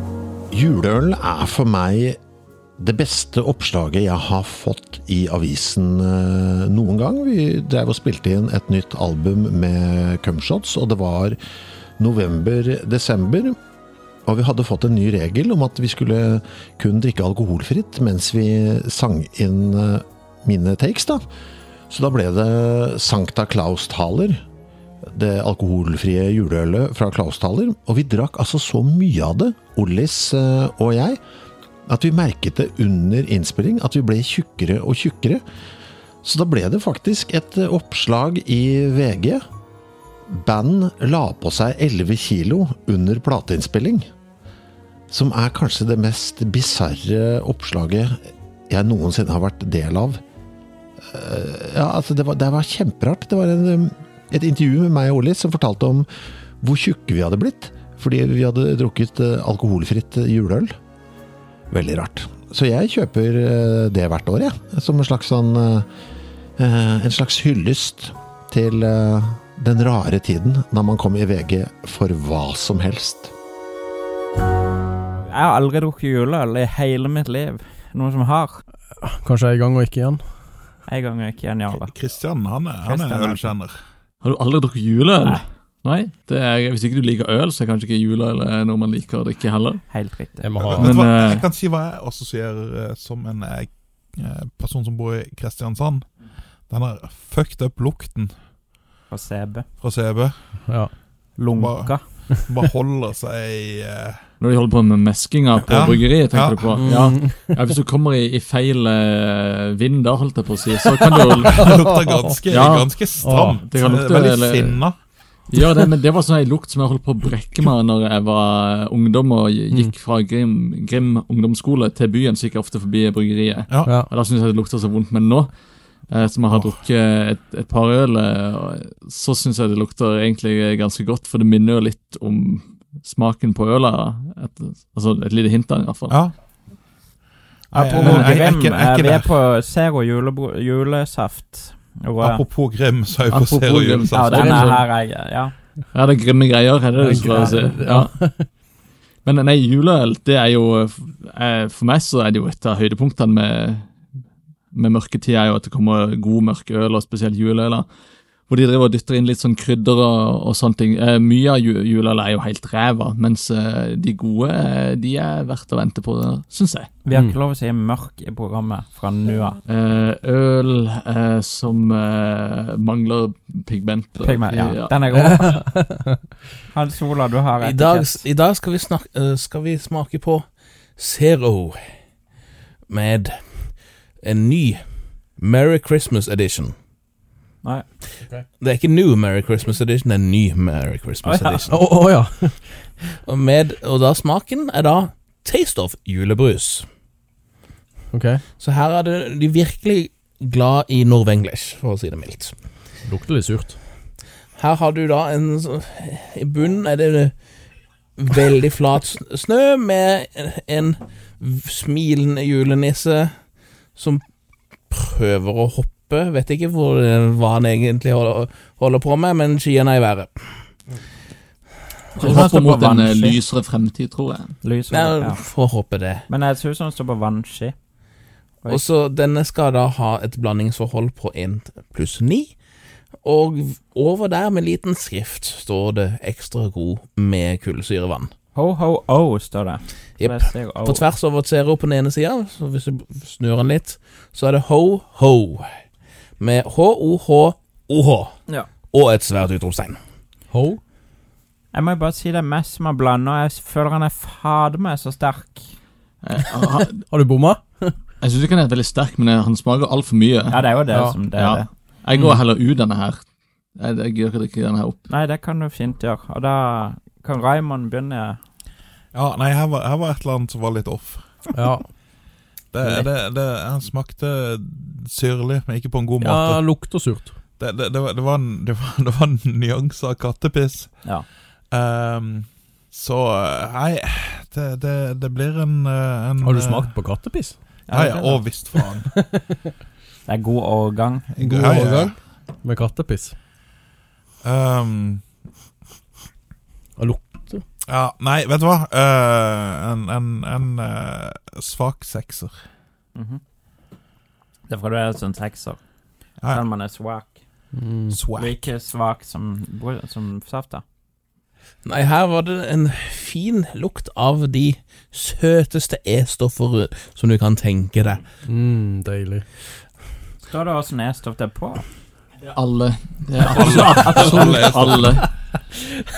Juleøl er for meg det beste oppslaget jeg har fått i avisen eh, noen gang. Vi drev og spilte inn et nytt album med Cumshots, og det var november-desember. Og vi hadde fått en ny regel om at vi skulle kun drikke alkoholfritt mens vi sang inn eh, mine takes, da. Så da ble det Sankta Claus-taler. Det alkoholfrie juleølet fra Claus-taler. Og vi drakk altså så mye av det, Ollis eh, og jeg, at vi merket det under innspilling at vi ble tjukkere og tjukkere. Så da ble det faktisk et eh, oppslag i VG. Band la på seg 11 kilo under plateinnspilling. Som er kanskje det mest bisarre oppslaget jeg noensinne har vært del av. Eh, Ja, altså det, var, det var kjemperart. Det var en, eh, et intervju med meg og Ollis som fortalte om hvor tjukke vi hadde blitt. Fordi vi hadde drukket eh, alkoholfritt eh, juleøl. Veldig rart. Så jeg kjøper eh, det hvert år, jeg. Som en slags sånn eh, eh, En slags hyllest til eh, den rare tiden da man kom i VG for hva som helst. Jeg har aldri drukket juleøl i hele mitt liv. Noen som har? Kanskje jeg er i gang og ikke igjen. En gang gikk jeg genial. Kristian, han er, han Christian er er- ølkjenner. Har du aldri drukket juleøl? Nei. Nei? Det er, hvis ikke du liker øl, så er kanskje ikke juleøl eh, noe man liker å drikke heller. Helt riktig. Jeg må Vet ha Men, du hva, jeg eh, kan si hva jeg assosierer eh, som en eh, person som bor i Kristiansand. Den der fucked up-lukten Og CB. fra CB ja. Lunka. bare holder seg i eh, Når de holder på med meskinga på Ja. bryggeriet, Ja. tenker du på? Mm. Ja. ja, Hvis du kommer i, i feil eh, vind da, holdt jeg på å si, så kan du Det lukter ganske, Ja. ganske stramt. Det kan lukte Veldig eller- sinna. gjøre det. Men det var sånn en lukt som jeg holdt på å brekke meg når jeg var eh, ungdom og gikk fra Grim, Grim ungdomsskole til byen, så gikk jeg ofte forbi bryggeriet. ja. Og da synes jeg det lukter så vondt, men nå eh, som jeg har drukket et, et par øl, eh, og så synes jeg det lukter egentlig ganske godt, for det minner jo litt om smaken på ølet. da. Et, altså et lite hint der, i hvert fall. Ja. Nei, Apropos jeg- jeg- jeg er Grim, ikke- jeg er eh, ikke vi er der. på Zero julebro- julesaft. Og, eh, Apropos Grim, så er vi på Apropos Zero Grim. ja, Julesaft. denne Apropos- her er jeg, ja. Ja, det er grimme greier, er det det du Det er prøver å si? Ja. Men nei, juleøl, det er jo eh, For meg så er det jo et av høydepunktene med, med mørketida, er jo at det kommer god mørk øl, og spesielt juleøl. da. Hvor de driver og dytter inn litt sånn krydder og, og sånne ting. Eh, mye av ju- juleøl er jo helt ræva, mens eh, de gode, eh, de er verdt å vente på, syns jeg. Vi har Mm. ikke lov å si mørk i programmet fra nå av. Eh, øl eh, som eh, mangler pigment. eh, Pigment, ja. Ja. Den er god. Hans Sola, du har I dag, etikett. I dag skal, vi snak- eh, skal vi smake på Zero med en ny Merry Christmas Edition. Nei. Det er ikke New Merry Christmas Edition, det er en ny Merry Christmas Å, ja. Edition. Å, å, ja. Og, med, og da smaken er da Taste of julebrus. Ok. Så her er det de virkelig glad i Norwenglish, for å si det mildt. Lukter litt surt. Her har du da en så- I bunnen er det veldig flat s- snø med en smilende julenisse som prøver å hoppe. Vet ikke hvor, hva han egentlig holder, holder på med, men skiene er i været. Jeg synes det Håper mot var en eh, vanskelig. lysere fremtid, tror jeg. Lys og Ja, ja. Får håpe det. Men jeg synes han står på vannski. Oi. Og så Denne skal da ha et blandingsforhold på 1 pluss 9. Og over der med liten skrift står det 'ekstra god med kullsyrevann'. Ho, ho, o, står det. Så Jepp. det er steg O. På tvers over et zero på den ene sida, så hvis du snur den litt, så er det ho-ho. Med h-o-h-o-h. Ja. Og et svært utropstegn. Ho? Jeg må jo bare si det er mest som har blanda, og jeg føler han er fader meg så sterk. Eh, ha- Har du bomma? Jeg syns ikke han er veldig sterk, men eh, han smaker altfor mye. Ja, det er jo det Ja. som det er Ja. det. Mm. Jeg går heller ut denne her. Jeg, jeg gir ikke drikke denne her opp. Nei, det kan du fint gjøre. Og da kan Raymond begynne. Ja, nei, her var, her var et eller annet som var litt off. Ja. Det, det, det, han smakte syrlig, men ikke på en god ja. måte. Lukter surt. Det, det, det, var, det, var, en- det, var, det var en nyanse av kattepiss. Ja. Ehm, så eh, Nei, det, det, det blir en, eh, en Har du eh, smakt på kattepiss? Ja, det ja, er det. og visst faen. Det er god årgang. God Ja, ja. overgang. Med kattepiss. Ehm, Og luk- ja, nei, vet du hva? Eh, en en, en eh, svak sekser. Mhm. Det er fordi du er sånn sekser. Ja, Selv ja. om man er svak. Mm. Du er ikke svak som, bro- som safta. Nei, her var det en fin lukt av de søteste E-stoffer som du kan tenke deg. Mm, deilig. Står det åssen E-stoff det er på? Alle. Det er absolutt, absolutt alle.